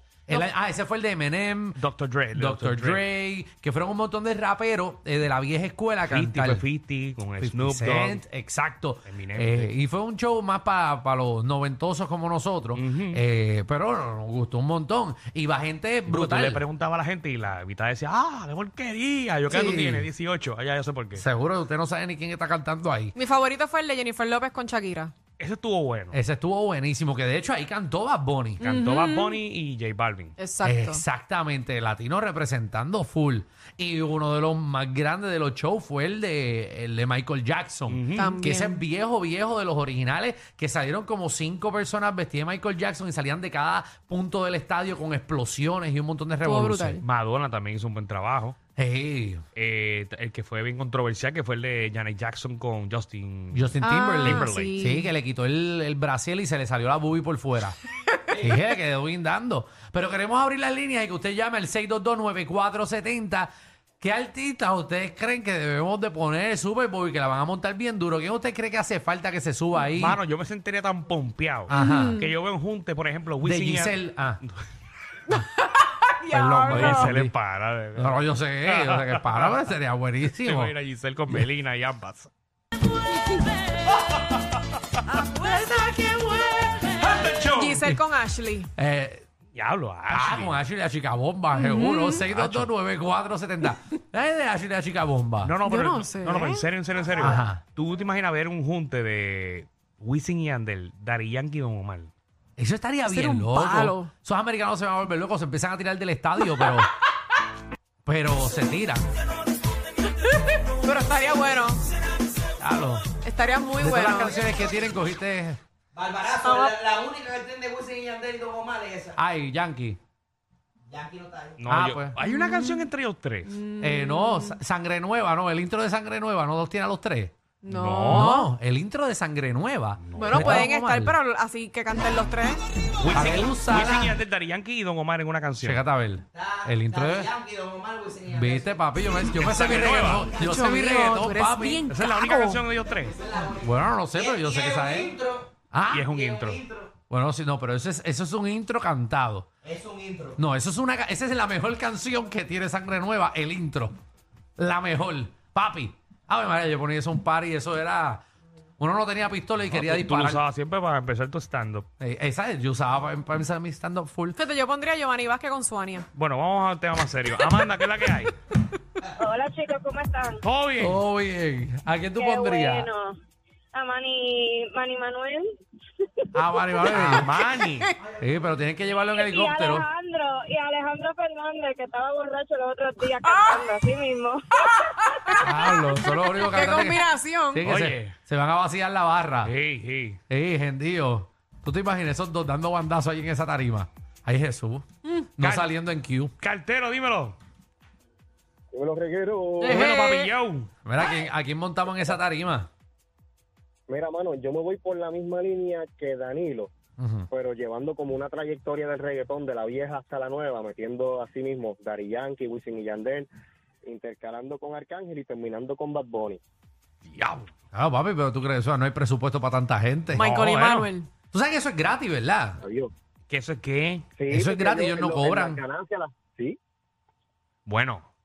El año- ah, ese fue el de Eminem, Dr. Dre. el Dr. Dre, que fueron un montón de raperos eh, de la vieja escuela a 50 cantar. fue 50, con 50 Snoop Cent, Dogg. exacto. Eminem, Eh, sí. y fue un show más para los noventosos como nosotros, Eh, pero nos gustó un montón. Y va gente Tú le brutal. preguntaba a la gente y la mitad decía, ah, qué porquería. Yo, ¿qué edad tú Sí. tienes? 18. Allá yo sé por qué. Seguro que usted no sabe ni quién está cantando ahí. Mi favorito fue el de Jennifer López con Shakira. Ese estuvo bueno. Ese estuvo buenísimo, que de hecho ahí cantó Bad Bunny. Cantó Bad Bunny y J Balvin. Mm, Exacto. Exactamente, latino representando full. Y uno de los más grandes de los shows fue el de, el de Michael Jackson. Que También. ese es viejo, viejo de los originales, que salieron como cinco personas vestidas de Michael Jackson y salían de cada punto del estadio con explosiones y un montón de Estuvo revoluciones. Madonna también hizo un buen trabajo. Hey, Eh, t- el que fue bien controversial, que fue el de Janet Jackson con Justin. Justin Ah, Timberlake. sí. Sí, que le quitó el, el brasil y se le salió la boobie por fuera. Y se quedó guindando. Pero queremos abrir las líneas y que usted llame al 6229470. ¿Qué artistas ustedes creen que debemos de poner el Super Bowl y que la van a montar bien duro? ¿Quién usted cree que hace falta que se suba ahí? Mano, yo me sentiría tan pompeado. Ajá. Que yo veo en Junte, por ejemplo, de Wisin y- Giselle. Ah, Diablo. Perdón, Giselle es para. de- no, yo sé, yo sé que para, pero sería Te buenísimo. voy a ir a Giselle con Melina y ambas. Giselle con Ashley. Eh, Diablo, Ah, Ashley. con Ashley la chica bomba, seguro. 6229470. Dale de Ashley la chica bomba. No, no, Yo pero, no sé. pero en serio, en serio, en serio. Ah. Ajá. ¿Tú te imaginas ver un junte de Wisin y Andel, Dari Yankee y Don Omar? Eso estaría Ese era bien un loco. palo. Esos americanos se van a volver locos, se empiezan a tirar del estadio, pero. pero se tiran. Pero estaría bueno. Claro. Estaría muy de todas las bueno. canciones que tienen, cogiste. Barbarazo, la, la única que tiene de Wisin y Yandel y Don Omar es esa. Ay, Yankee. Ya aquí no está ahí. No, Ah, yo- pues. Hay una canción entre ellos tres. Eh, Mm. no, Sa- Sangre Nueva, no. El intro de Sangre Nueva, no dos tiene a los tres. No. No, el intro de Sangre Nueva. Bueno, No pueden estaba estar, mal. pero así que canten los tres. Wisin, Abel Usana. Wisin y Andel, Dari Yankee y Don Omar en una canción. Chécate a ver. Está, El intro está de. Yankee, Don Omar, Wisin y Yandel. Viste, papi, yo me, yo me sé mi Sangre Nueva. reggaetón. Yo sé Dios mi mío, tú reggaetón, eres papi. bien Esa es la única caco. canción de ellos tres. Bueno, no sé, Y- pero yo y sé que es esa un es. intro. Ah, Y es un y es intro. un intro. bueno, sí, no, pero eso es, eso es un intro cantado. Es un intro. No, eso es una, ca- esa es la mejor canción que tiene Sangre Nueva, el intro. La mejor. Papi. A ver, María, yo ponía eso a un par y eso era. Uno no tenía pistola y quería Tú- tú, lo disparar. usabas siempre para empezar tu stand-up. Eh, esa yo usaba para empezar mi stand-up full. Fíjate, yo pondría a Giovanni Vázquez con Suania. Bueno, vamos al tema más serio. Amanda, ¿qué es la que hay? Hola chicos, ¿cómo están? ¿Todo bien? Oh, bien. ¿A quién tú Qué pondrías? bueno. A Mani, Mani Manuel Ah, vale, vale. Ah, Manny. Sí, pero tienen que llevarlo en y helicóptero. Alejandro, y Alejandro Fernández, que estaba borracho los otros días ¡Ah! cantando así mismo. Hablo, son los únicos ¡Qué cantantes que- combinación! Sí, que se- Oye. se, van a vaciar la barra. Sí, sí. Ey, gendío. ¿Tú te imaginas esos dos dando bandazos ahí en esa tarima? Ay, Jesús. No Cal- saliendo en Q. Cartero, dímelo. Dímelo, reguero. Eh. Dímelo, papillón. Mira, ¿a quién, a quién montamos en esa tarima? Mira, mano, yo me voy por la misma línea que Danilo, Ujú. pero llevando como una trayectoria del reggaetón de la vieja hasta la nueva, metiendo así mismo Dari Yankee, Wisin y Yandel, intercalando con Arcángel y terminando con Bad Bunny. Diablo. Ah, papi, pero tú crees eso, no hay presupuesto para tanta gente. Ma- Michael y bueno. Manuel. Tú sabes que eso es gratis, ¿verdad? Adiós. ¿Qué eso es qué? Sí, Eso es porque gratis, yo- ellos no en lo- en las cobran. ganancias las- sí, Bueno,